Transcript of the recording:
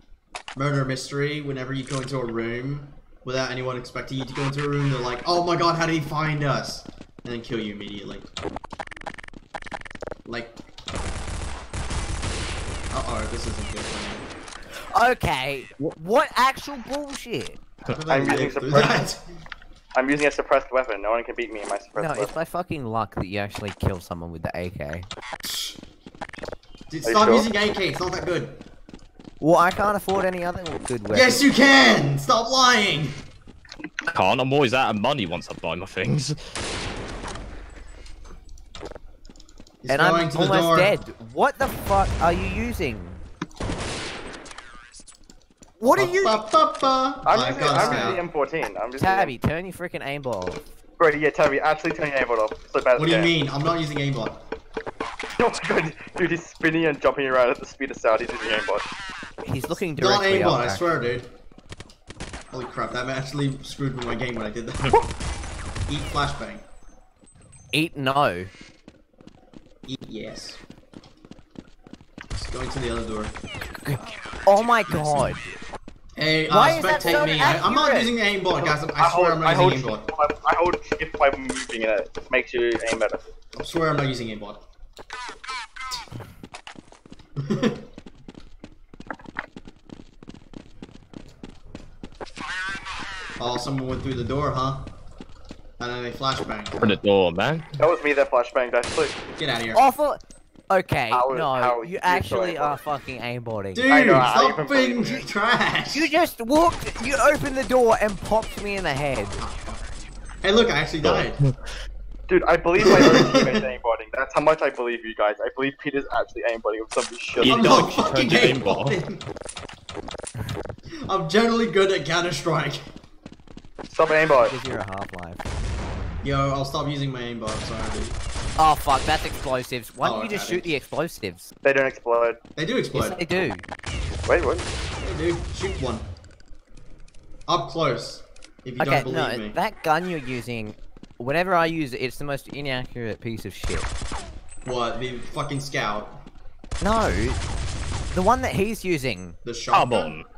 Murder Mystery, whenever you go into a room without anyone expecting you to go into a room, they're like, oh my god, how did he find us? And then kill you immediately. Like. Uh oh, this isn't good for me. Okay, what actual bullshit? I'm I using suppression. That? I'm using a suppressed weapon. No one can beat me in my suppressed No, it's my fucking luck that you actually kill someone with the AK. Dude, stop sure? using AK, it's not that good. Well, I can't afford any other good weapons. Yes, you can! Stop lying! I Can't. I'm always out of money once I buy my things. He's and going I'm to the almost door. dead. What the fuck are you using? What are you? Ba, ba, ba. I'm using, got a I'm using the M14. I'm just Tabby, turn your freaking aimbot off. Bro, yeah, Tabby, actually turn your aimbot off. So bad What do you mean? I'm not using aimbot. Oh my god, dude, he's spinning and jumping around at the speed of sound. He's using aimbot. He's looking directly. Not aimbot. I swear, dude. Holy crap, that actually screwed with my game when I did that. Eat flashbang. Eat no. Eat yes. Just going to the other door. Oh my god. Hey, uh, Why is that spectate so me. I, I'm not accurate? using the aimbot, guys. I'm, I I swear I'm hold, I not hold, using aimbot. I hold shift by moving and it makes you aim better. I swear I'm not using aimbot. oh, someone went through the door, huh? And then they flashbang. Open the door, man. That was me that flashbanged actually. Get out of here. Awful. Okay, How- no, you you actually saw it. are fucking aimbotting. Dude, I know, I stop even being trash! You just walked, you opened the door and popped me in the head. Hey, look, I actually died. Dude, I believe my own teammates aimbotting. That's how much I believe you guys. I believe Peter's actually aimbotting with somebody shit. You I'm don't fucking turning aimbotting. I'm generally good at Counter Strike. Stop aimbot. Because you're a Half-Life. Yo, I'll stop using my aimbot. Sorry, dude. Oh fuck, that's explosives. Why Oh, don't you just okay. shoot the explosives? They don't explode. They do Yes, explode. they do. Wait, what? They do. Shoot one. Up close. If you Okay, don't believe no, me. that gun you're using, whenever I use it, it's the most inaccurate piece of shit. What? The fucking scout. No, the one that he's using. The Come shotgun.